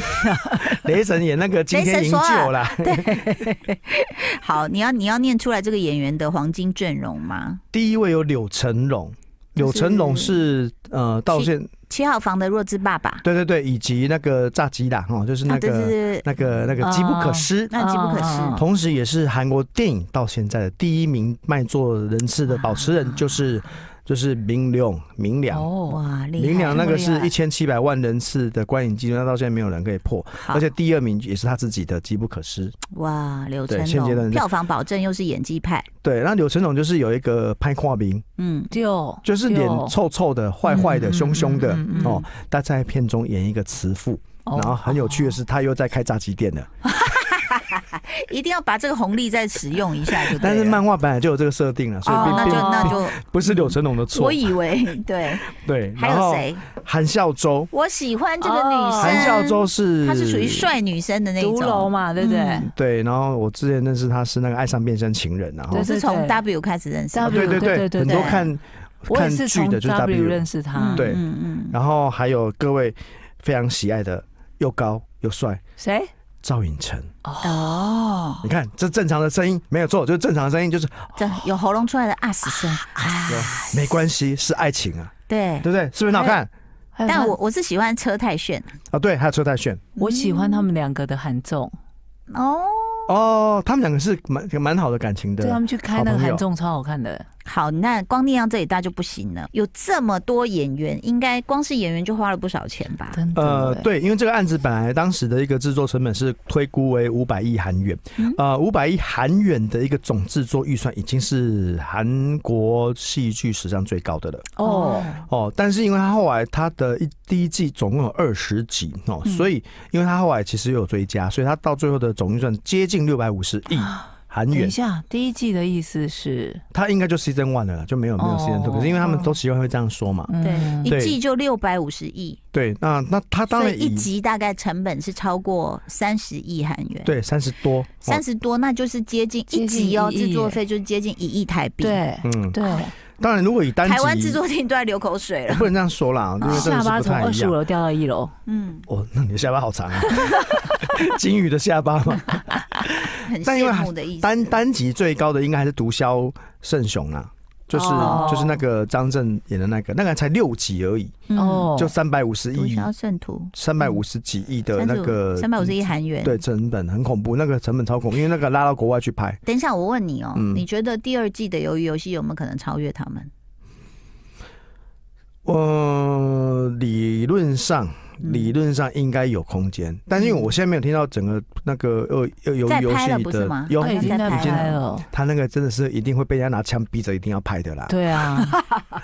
雷神演那个今天雷神啊索营尔救啦，好，你要你要念出来这个演员的黄金阵容吗？第一位有柳成龙，柳成龙是呃道歉，七号房的弱智爸爸，对对对，以及那个炸鸡啦哦，就是那啊，对对个对，对那个那个哦哦机不可失。那机不可失嗯嗯嗯同时，也是韩国电影到现在的第一名卖座人次啊的保持人，就是就是明良明良，哦，哇，厉害，明良那个这是么厉害一千七百万人次的观影记录，那到现在没有人可以破，好而且第二名也是他自己的机不可失。哇，柳成对现阶龙段是票房保证又是演技派，对，那柳成龙就是有一个拍跨名，嗯，六就是脸六臭臭的、坏坏的、嗯凶凶的嗯嗯嗯哦，他在片中演一个慈父，哦然后很有趣的是，他又在开炸鸡店了。哦一定要把这个红利再使用一下就对了， 但是漫画本来就有这个设定了，所以哦，那并就并那就，不是柳成龙的错我。以为 对，对，还然有后谁？韩孝周，我喜欢这个女生，哦韩孝周是她是属于帅女生的那独楼种，嘛，对不对嗯？对，然后我之前认识他是那个爱上变身情人，然后我对是从 W 开始认识的， W 对啊对对对很多对看我也看是剧从的就是 W W 认识他嗯，对嗯嗯，然后还有各位非常喜爱的又高又帅谁？赵寅成，哦，你看这正常的声音没有错，就是正常的声音，就是这有喉咙出来的啊死声，哎有没关系，是爱情啊，对，对不对？是不是很好哎看还有他但我我是喜欢车太炫啊？对，还有车太炫我喜欢他们两个的韩综，哦。哦，他们两个是蛮蛮好的感情对他的，们去开那个好朋友韩综超好看的，好，那光念到这里大家就不行了。有这么多演员，应该光是演员就花了不少钱吧？真的。呃，欸，对，因为这个案子本来当时的一个制作成本是推估为五百亿韩元，嗯呃，五百亿韩元的一个总制作预算已经是韩国戏剧史上最高的了。哦，哦，但是因为他后来他的一第一季总共有二十集哦，嗯所以因为他后来其实又有追加，所以他到最后的总预算接近六百五十亿啊韩等元一，下，第一季的意思是，他应该就 season one 了啦，就没有没有 season two，、哦可是因为他们都习惯会这样说嘛，嗯对，对一季就六百五十亿，对，那那他当所然以一以集大概成本是超过三十亿韩元。对三十多，三哦、十多，那就是接近接近一集哦，一亿制作费就接近一亿台币。，对嗯，对，当然如果以单集，台湾制作厅都在流口水我了。不能这样说啦，因为真啊下的是巴不从太二一十五样。楼掉到一楼，嗯，哦，那你的下巴好长啊， 金鱼的下巴嘛。很但因为羡慕的意思。单单集最高的应该还是毒枭圣雄啊，就是、哦就是那个张震演的那个，那个才六集而已，嗯哦，就三百五十毒亿、枭圣徒三百五十几亿的那个嗯三百五十亿韩元。对，成本很恐怖，那个成本超恐怖，因为那个拉到国外去拍，等一下我问你哦，嗯你觉得第二季的《鱿鱼游戏》有没有可能超越他们？呃，理论上。嗯理论上应该有空间，但是因为我现在没有听到整个那个呃呃游在游拍了戏不是的吗有他已经在已经拍哦了，他那个真的是一定会被人家拿枪逼着一定要拍的啦，对 啊，